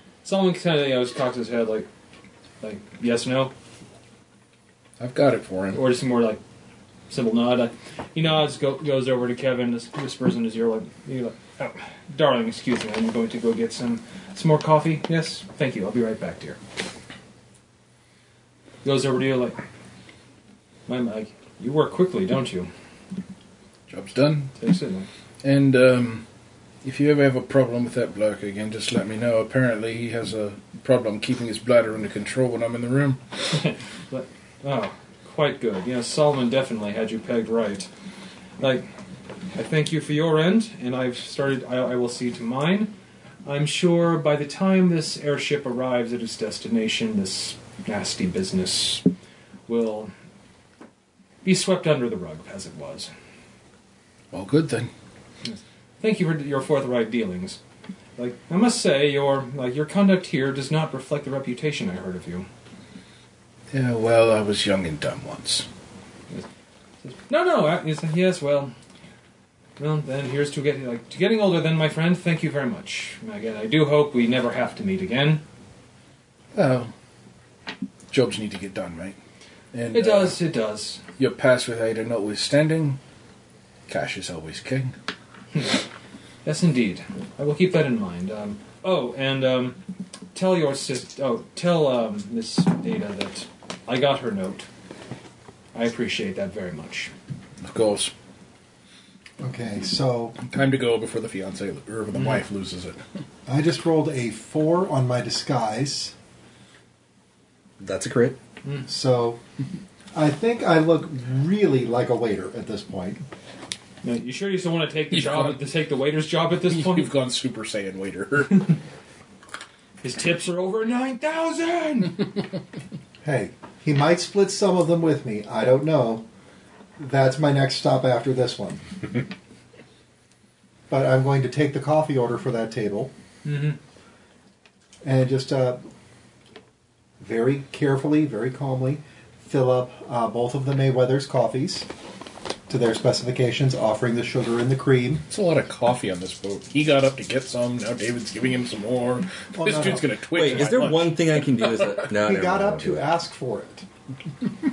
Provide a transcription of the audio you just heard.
Solomon kind of you know, just cocks his head like, like yes, no, I've got it for him. or just more like simple nod. Like, he nods, go, goes over to Kevin, just whispers in his ear, like, you like oh, "Darling, excuse me, I'm going to go get some some more coffee. Yes, thank you. I'll be right back, dear." Goes over to you, like, "My Mike, you work quickly, don't you?" Job's done. Takes it, like, And um, if you ever have a problem with that bloke again, just let me know. Apparently, he has a problem keeping his bladder under control when I'm in the room. But, oh, quite good. You know, Solomon definitely had you pegged right. Like, I thank you for your end, and I've started, I, I will see to mine. I'm sure by the time this airship arrives at its destination, this nasty business will be swept under the rug as it was. Well, good then. Thank you for your forthright dealings. Like, I must say, your like your conduct here does not reflect the reputation I heard of you. Yeah, well, I was young and dumb once. No, no. I, he said, yes, well, well, then here's to getting like to getting older. Then, my friend, thank you very much. Again, I do hope we never have to meet again. Oh, jobs need to get done, right? And It uh, does, it does. Your past with Ada notwithstanding, cash is always king. Yes, indeed. I will keep that in mind. Um, oh, and um, tell your sis. Oh, tell um, Miss Ada that I got her note. I appreciate that very much. Of course. Okay, so Time to go before the fiance or the wife loses it. I just rolled a four on my disguise. That's a crit. So I think I look really like a waiter at this point. Now, you sure you still want to take the You've job? got- To take the waiter's job at this You've point? gone Super Saiyan waiter. His tips are over nine thousand. Hey, he might split some of them with me. I don't know. That's my next stop after this one. but I'm going to take the coffee order for that table. Mm-hmm. And just uh, very carefully, very calmly, fill up uh, both of the Mayweather's coffees to their specifications, offering the sugar and the cream. It's a lot of coffee on this boat. He got up to get some. Now David's giving him some more. Oh, this no, dude's no. gonna twitch. Wait, at is my there lunch. one thing I can do? Is that, no, he never got mind, up I'll do to it. ask for it.